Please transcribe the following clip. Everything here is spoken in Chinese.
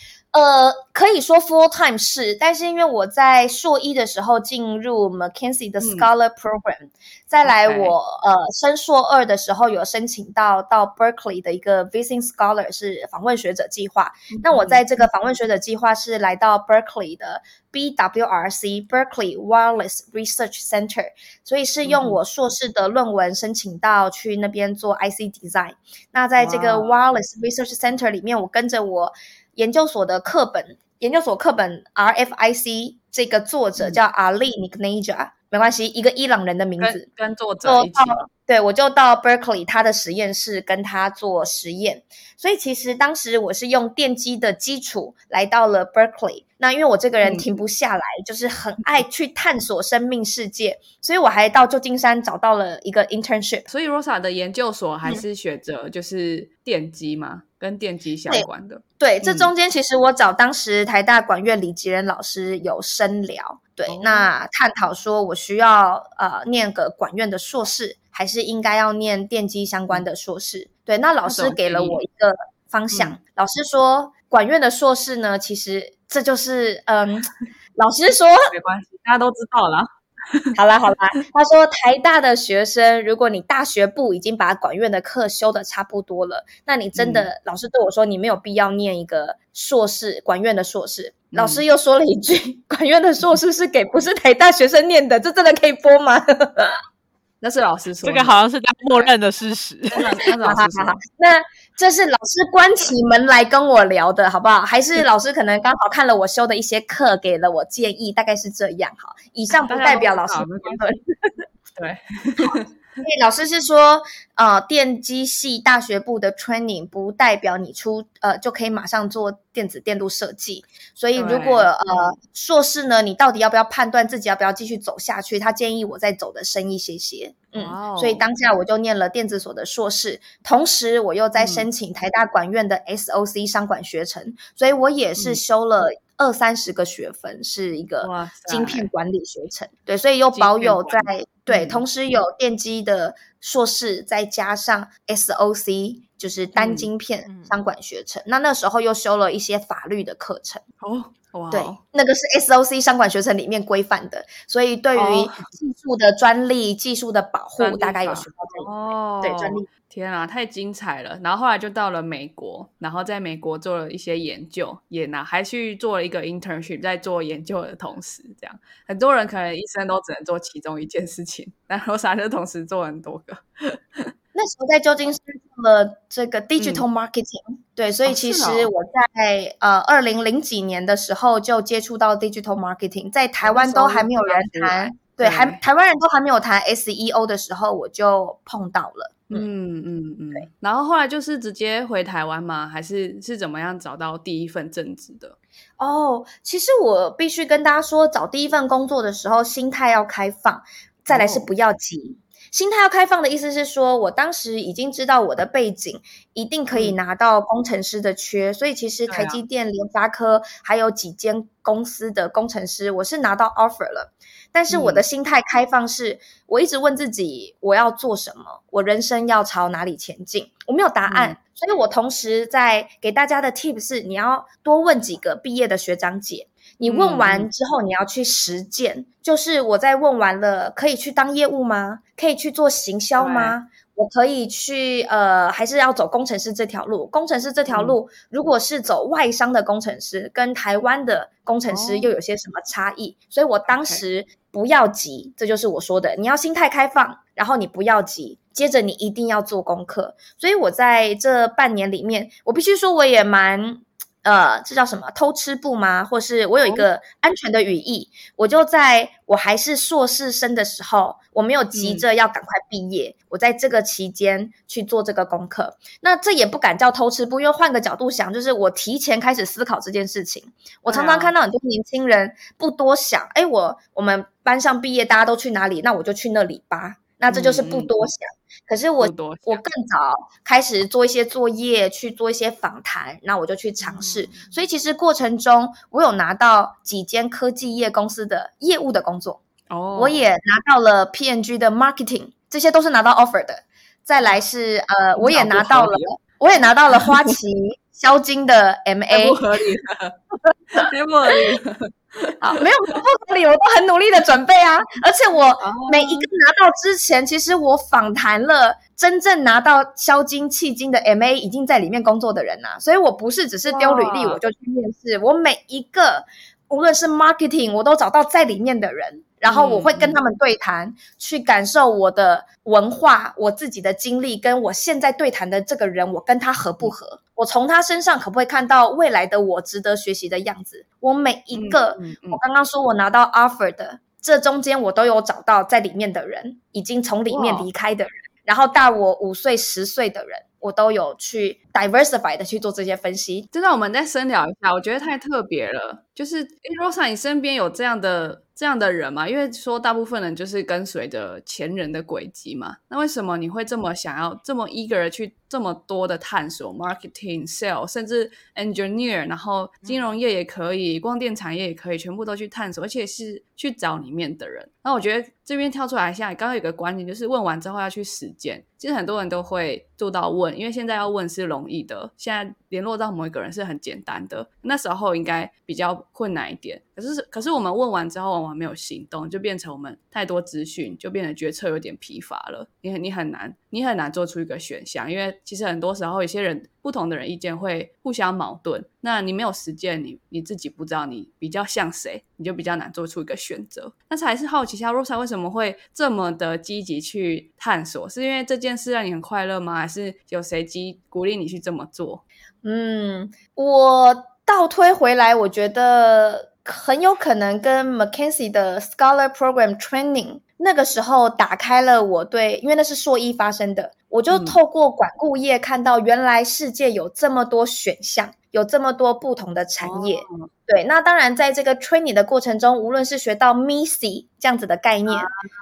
呃，可以说 full time 是，但是因为我在硕一的时候进入 McKinsey 的 Scholar Program，、再来我呃升硕二的时候有申请到到 Berkeley 的一个 Visiting Scholar 是访问学者计划。那我在这个访问学者计划是来到 Berkeley 的 BWRC Berkeley Wireless Research Center，所以是用我硕士的论文申请到去那边做 IC Design。那在这个 Wireless Research Center 里面，我跟着我研究所的课本，研究所课本 RFIC 这个作者叫 Ali Nikneja，、没关系，一个伊朗人的名字跟。跟作者一起，对我就到 Berkeley 他的实验室跟他做实验，所以其实当时我是用电机的基础来到了 Berkeley。那因为我这个人嗯停不下来，就是很爱去探索生命世界，所以我还到旧金山找到了一个 internship。所以 Rosa 的研究所嗯还是学着就是电机嘛，跟电机相关的。对，这嗯中间其实我找当时台大管院李吉仁老师有深聊，对，哦那探讨说我需要呃念个管院的硕士，还是应该要念电机相关的硕士？对，那老师给了我一个方向，嗯老师说管院的硕士呢，其实这就是嗯，老师说没关系，大家都知道了。好啦好啦，他说台大的学生，如果你大学部已经把管院的课修的差不多了，那你真的、老师对我说，你没有必要念一个硕士管院的硕士。老师又说了一句，管院的硕士是给不是台大学生念的，这真的可以播吗？那是老师说的，这个好像是他默认的事实。那这是老师关起门来跟我聊的，好不好？还是老师可能刚好看了我修的一些课，给了我建议，大概是这样哈。以上不代表老师。对，所以老师是说，呃，电机系大学部的 training 不代表你出呃就可以马上做电子电路设计。所以如果呃硕士呢，你到底要不要判断自己要不要继续走下去？他建议我再走的深一些些。嗯，所以当下我就念了电子所的硕士，同时我又在嗯申请台大管院的 SOC 商管学程，所以我也是嗯修了二三十个学分，是一个晶片管理学程。对，所以又保有在对，嗯。同时有电机的硕士，再加上 SOC，就是单嗯晶片嗯商管学程。那那时候又修了一些法律的课程，哦，哇，对，那个是 SOC 商管学程里面规范的，所以对于哦技术的专利、技术的保护，大概有法学到这一块。哦，对专利。天啊，太精彩了！然后后来就到了美国，然后在美国做了一些研究，也拿还去做了一个 internship，在做研究的同时，这样很多人可能一生都只能做其中一件事情，但 Rosa 就同时做很多个。那时候在旧金山做了这个 digital marketing，、对，所以其实我在、呃二零零几年的时候就接触到 digital marketing，在台湾都还没有人谈对，对还台湾人都还没有谈 SEO 的时候，我就碰到了。嗯嗯嗯，然后后来就是直接回台湾吗？还是是怎么样找到第一份正职的？哦，其实我必须跟大家说，找第一份工作的时候，心态要开放，再来是哦不要急。心态要开放的意思是说，我当时已经知道我的背景一定可以嗯拿到工程师的缺，所以其实台积电、联发科还有几间公司的工程师，我是拿到 offer 了。但是我的嗯心态开放是，我一直问自己我要做什么，我人生要朝哪里前进，我没有答案，嗯所以我同时在给大家的 tip 是，你要多问几个毕业的学长姐。你问嗯完之后，你要去实践。就是我在问完了，可以去当业务吗？可以去做行销吗？我可以去呃，还是要走工程师这条路？工程师这条路，如果是走外商的工程师，跟台湾的工程师哦又有些什么差异？所以我当时不要急，这就是我说的，你要心态开放，然后你不要急，接着你一定要做功课。所以我在这半年里面，我必须说我也蛮。呃，这叫什么偷吃步吗？或是我有一个安全的语义，我就在我还是硕士生的时候，我没有急着要赶快毕业，我在这个期间去做这个功课。那这也不敢叫偷吃步，因为换个角度想，就是我提前开始思考这件事情。我常常看到很多年轻人不多想，哎，我我们班上毕业大家都去哪里，那我就去那里吧。那这就是不多想。可是我我更早开始做一些作业，去做一些访谈，那我就去尝试。所以其实过程中，我有拿到几间科技业公司的业务的工作，哦，我也拿到了 PNG 的 marketing，这些都是拿到 offer 的。再来是呃，我也拿到了，我也拿到了花旗销金的 MA，不合理。了，不合理。好，没有不合理，我都很努力的准备啊，而且我每一个拿到之前，其实我访谈了真正拿到销金迄金的 MA 已经在里面工作的人呐，所以我不是只是丢履历我就去面试，我每一个无论是 marketing 我都找到在里面的人。然后我会跟他们对谈，去感受我的文化、我自己的经历，跟我现在对谈的这个人，我跟他合不合？我从他身上可不可以看到未来的我值得学习的样子？我每一个，我刚刚说我拿到 offer 的，这中间我都有找到在里面的人，已经从里面离开的人，然后大我五岁、十岁的人。我都有去 diversify 的去做这些分析。真的，我们再深聊一下，我觉得太特别了。就是 Rosa，你身边有这样的这样的人嘛？因为说大部分人就是跟随着前人的轨迹嘛。那为什么你会这么想要这么一个人去这么多的探索 marketing、sales，甚至 engineer，然后金融业也可以，光电产业也可以，全部都去探索，而且是去找里面的人。那我觉得这边跳出来一下，刚刚有个观点就是问完之后要去实践。其实很多人都会做到问，因为现在要问是容易的，现在联络到某一个人是很简单的。那时候应该比较困难一点。可是，可是我们问完之后，往往没有行动，就变成我们太多资讯，就变得决策有点疲乏了。你很，你很难，你很难做出一个选项，因为其实很多时候，有些人不同的人意见会互相矛盾。那你没有实践，你你自己不知道你比较像谁，你就比较难做出一个选择。但是还是好奇一下，Rosa 为什么会这么的积极去探索？是因为这件事让你很快乐吗？还是有谁激鼓励你去这么做？嗯，我倒推回来，我觉得很有可能跟 Mackenzie 的 Scholar Program Training 那个时候打开了我对，因为那是硕一发生的，我就透过管顾业看到原来世界有这么多选项。有这么多不同的产业，对，那当然在这个 training 的过程中，无论是学到 MISI 这样子的概念，